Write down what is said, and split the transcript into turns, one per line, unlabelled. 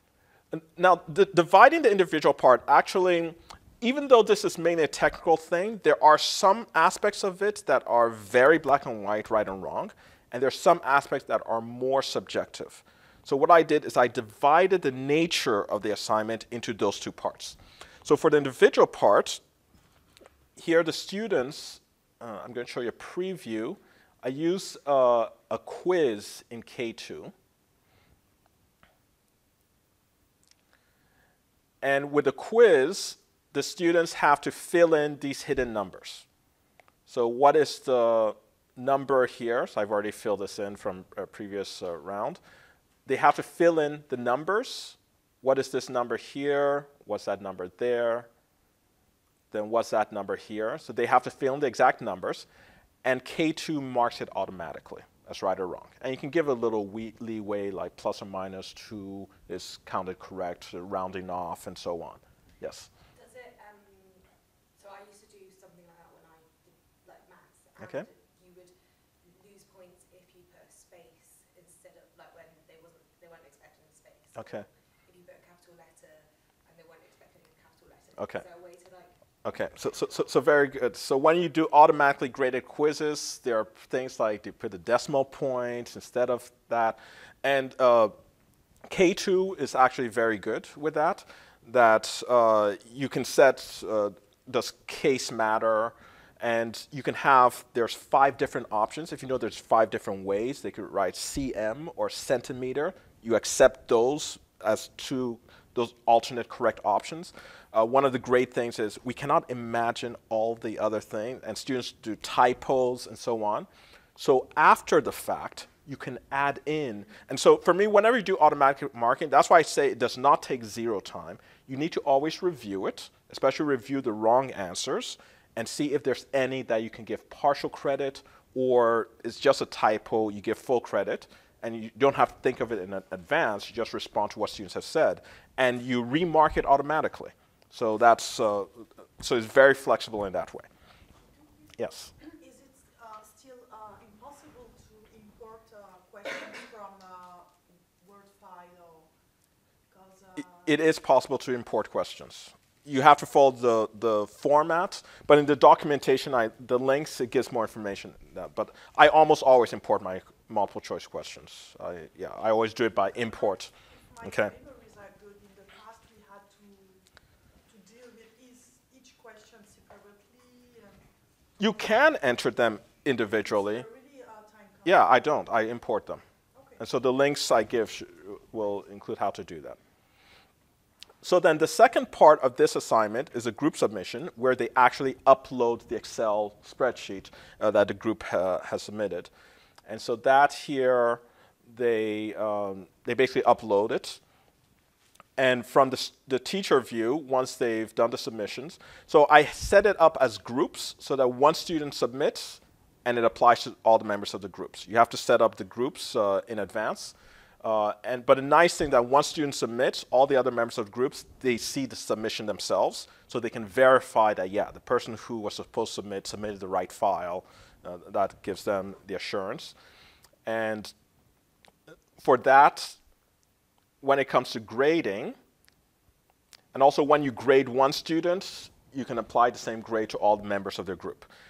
now the, dividing the individual part actually, even though this is mainly a technical thing, there are some aspects of it that are very black and white, right and wrong, and there's some aspects that are more subjective. So what I did is I divided the nature of the assignment into those two parts. So for the individual part, here the students, uh, I'm going to show you a preview. I use uh, a quiz in K2. And with the quiz, the students have to fill in these hidden numbers. So what is the number here? So I've already filled this in from a previous uh, round they have to fill in the numbers. What is this number here? What's that number there? Then what's that number here? So they have to fill in the exact numbers, and K2 marks it automatically as right or wrong. And you can give a little leeway, like plus or minus 2 is counted correct, rounding off, and so on. Yes?
Does it, um, so I used to do something like that when I did like maths.
Okay. Okay.
If you put a capital letter and they weren't expecting a capital letter.
Okay.
Is there a way to like
Okay, so, so, so, so, very good. So when you do automatically graded quizzes, there are things like you put the decimal points instead of that. And uh, K2 is actually very good with that, that uh, you can set, uh, does case matter, and you can have, there's five different options. If you know there's five different ways, they could write cm or centimeter you accept those as two those alternate correct options. Uh, one of the great things is we cannot imagine all the other things, and students do typos and so on. So after the fact, you can add in. And so for me, whenever you do automatic marking, that's why I say it does not take zero time. You need to always review it, especially review the wrong answers, and see if there's any that you can give partial credit or it's just a typo, you give full credit and you don't have to think of it in advance. You just respond to what students have said, and you remark it automatically. So that's uh, so it's very flexible in that way. Yes.
Is it uh, still uh, impossible to import uh, questions from uh, Word file?
It, uh, it is possible to import questions. You have to follow the, the format, but in the documentation, I, the links, it gives more information. That, but I almost always import my multiple choice questions. I, yeah, I always do it by import.
My
okay.
memories are good. In the past, we had to, to deal with each, each question separately.
you can enter them individually.
Really uh,
yeah, I don't. I import them.
Okay.
And so the links I give will include how to do that. So then the second part of this assignment is a group submission where they actually upload the Excel spreadsheet uh, that the group ha has submitted. And so that here, they, um, they basically upload it. And from the, the teacher view, once they've done the submissions, so I set it up as groups so that one student submits and it applies to all the members of the groups. You have to set up the groups uh, in advance. Uh, and, but a nice thing that once students submit, all the other members of groups, they see the submission themselves, so they can verify that, yeah, the person who was supposed to submit submitted the right file, Uh, that gives them the assurance. And for that, when it comes to grading, and also when you grade one student, you can apply the same grade to all the members of their group.